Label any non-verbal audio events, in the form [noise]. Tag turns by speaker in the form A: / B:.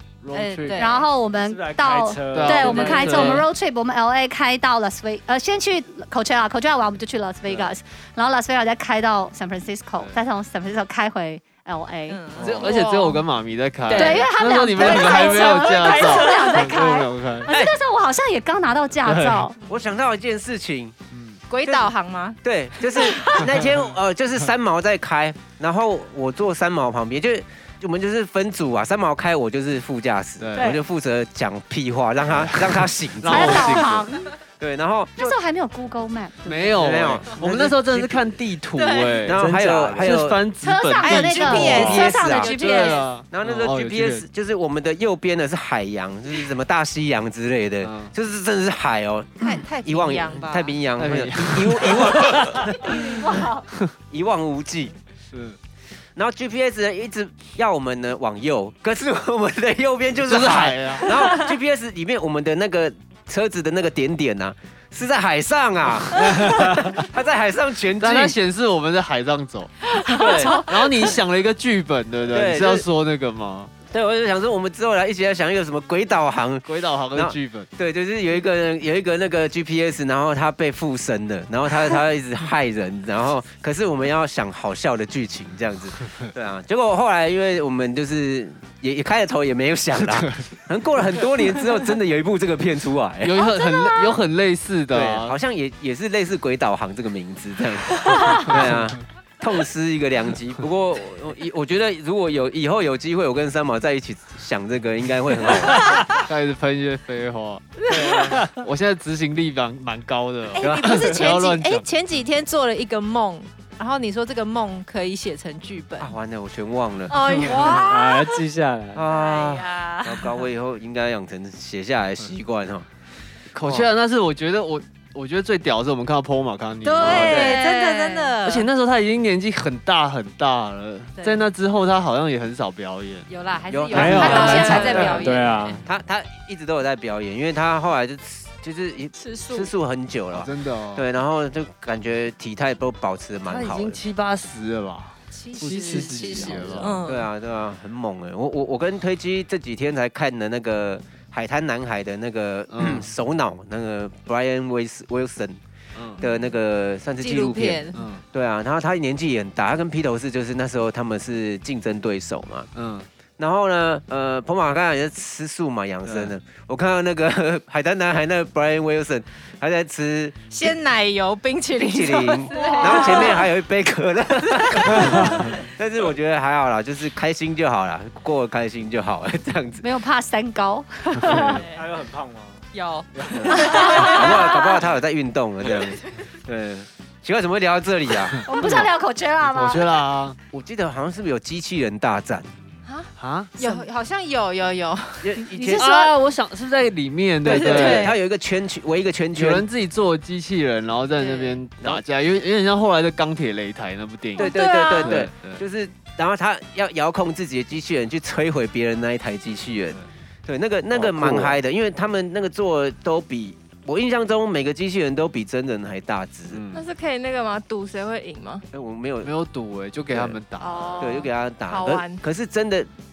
A: road trip
B: 对
C: 然后我
D: 是
C: 们
D: 不是还
C: 到
D: 开车
A: 对啊
C: 对，我们开车，我们
A: 对
C: road trip，我们 L A 开到 Las Vegas，呃，先去啊 Coachella，Coachella 完我们就去 Las Vegas，然后 Las Vegas 再开到 San Francisco，
A: 对
C: 再从 San Francisco 开回 L A。
B: 嗯，
A: 只有而且只有我跟妈咪在开，
C: 对因为他们
A: 那时候
C: 俩
A: 你们两个还没有驾照，
C: 他们俩在开
A: 他们两个
C: 可
A: 开，
C: 是那时候我好像也刚拿到驾
A: [laughs]
C: 照，
E: 我想到一件事情，
B: 鬼导航吗？
E: 对，就是那 [laughs] 天呃，就是三毛在开，然后我坐三毛旁边，就是我们就是分组啊，三毛开我就是副驾驶，
A: 对
E: 我就负责讲屁话，让他让他 [laughs] 醒着
A: 然。
C: 还有
A: 后我
C: 导
A: 醒着
C: 航，
E: 对，然后
C: 那时候还没有 Google Map，
A: 没有欸
E: 没有
A: 我们那时候真的是看地图哎，
E: 然后还有还
A: 是
E: 有，
A: 翻纸
C: 车
A: 本
C: 上的那
A: 地图
C: 个
E: GPS
C: 车上的
E: 啊
A: 对
C: GPS，
A: 啊，
E: 然后那时
A: 哦
E: 候
A: 有
E: GPS 就是我们的右边的是海洋，就是什么大西洋之类的
A: 嗯，
E: 就是真的是海哦，
B: 太太
E: 一望
B: 平洋吧，
E: 太平洋
A: 太
E: 没有
A: 平
E: 一
A: 洋
E: 一望 [laughs] 一望无际。
A: 是
E: 然后 GPS 呢一直要我们呢往右，可
A: [laughs]
E: 是我们的右边就
A: 就是是
E: 海。
A: 海啊，
E: 然后 GPS 里面我们的那个车子的那个点点呢、啊，是在海上
A: [laughs]
E: 啊，它在海上前进
A: 但。它显示我们在海上走，对， [laughs] 然后你想了一个剧本，对不
E: 对
A: 对？你是要说那个吗？
E: 对，我就想说，我们之后来一起来想一个什么鬼导航。啊
A: 鬼岛航的剧本，
E: 对，就是有一个人有一个那个 GPS，然后他被附身了，然后他他一直害人，然后可是我们要想好笑的剧情这样子，对啊。结果后来因为我们就是也也开了头也没有想啦，可能过了很多年之后，真的有一部这个片出
A: [laughs]
E: 来，
A: 有很很有很类似的
E: 对，
A: 啊
E: 好，像也也是类似鬼导航这个名字这样子，对啊。痛失一个良机，不过我我我觉得如果有以后有机会，我跟三毛在一起想这个，应该会很好玩。
A: [laughs] 开始喷一些飞花。 [laughs] 我现在执行力蛮蛮高的 [laughs]
B: 哎，
A: 哦，
B: 你不是
A: 不要
B: 前几
A: 乱
B: 哎
A: 讲
B: 前几天做了一个梦，然后你说这个梦可以写成剧本，
E: 啊，完了，我全忘了
B: 哎
D: [laughs]
B: 呀，
D: 啊，要记下来。
E: 啊
B: 哎。呀，
A: 嗯
E: 糟糕，我以后应该养成写下来的习惯哦。
A: 口雀那是我觉得我我觉得最屌的是我们看到 Paul McCartney，
B: 对，啊真的真的，
A: 而且那时候他已经年纪很大很大了，
B: 对
A: 在那之后他好像也很少表演。
B: 有啦，还是
E: 有
B: 有，
E: 还有
B: 他到现在还在
D: 对啊
B: 表演，
D: 对啊，
E: 他他一直都有在表演，因为他后来就吃就是一
F: 吃素
E: 吃素很久了，
A: 真的哦，
E: 对，然后就感觉体态都保持的
A: 他
E: 蛮
A: 已
E: 好
A: 经
E: 的。
A: 七八十了吧？
B: 七
A: 七十
B: 七
A: 几
B: 十
A: 了吧
B: 嗯
E: 对啊，对啊，很猛哎！我我我跟推机这几天才看的那个《海滩男孩》的那个、
A: 嗯
E: [clears throat] 首脑那个 Brian Wis- Wilson
A: 嗯
E: 的那个算是纪
B: 纪
E: 录
B: 录
E: 片，
B: 片，
A: 嗯
E: 对啊，然后他年纪也很大，他跟披头士就是那时候他们是竞争对手嘛。
A: 嗯，
E: 然后呢，呃，彭马刚才也是吃素嘛，养生的。我看到那个 [laughs] 《海滩男孩》那个 Brian Wilson 还在吃
F: 鲜奶油冰淇淋，
E: 冰淇淋， [laughs] 然后前面还有一杯可乐。 [laughs] 但是我觉得还好啦，就是开心就好啦，过得开心就好了， [laughs] 这样
C: [laughs]
E: 子。
C: 没有怕三高，
D: 他有很胖吗？
F: 有
E: 搞不好搞不好他有在运动了这样子。对，奇怪怎么会聊到这里
C: [laughs]
E: 啊？
C: 我们不是要聊口诀啦
A: 我
C: 吗
A: 觉？得啊
E: 我记得好像是不是有机器人大战？
A: 啊，
B: 有好像有有有，
E: 你
C: 你是说
A: 啊，我想是不是在里面，对
E: 对
A: 不
E: 对
A: 对
E: 对，。他有一个圈圈，围一个圈
A: 有
E: 圈
A: 人。自己做机器人，然后在那边打架，有点有点像后来的《钢铁擂台》那部电影。
E: 对对对对对
A: 对，对
E: 就是然后他要遥控自己的机器人去摧毁别人那一台机器人。对，那个那个
A: 好酷哦
E: 蛮嗨的，因为他们那个做都比我印象中每个机器人都比真人还大只。
F: 那
A: 嗯，
F: 是可以那个吗？赌谁会赢吗？
E: 哎，我没有
A: 没有赌哎，就给他们打。
F: 哦，
E: 对，就给他打。
F: 好
E: 可
F: 玩
E: 可是真的，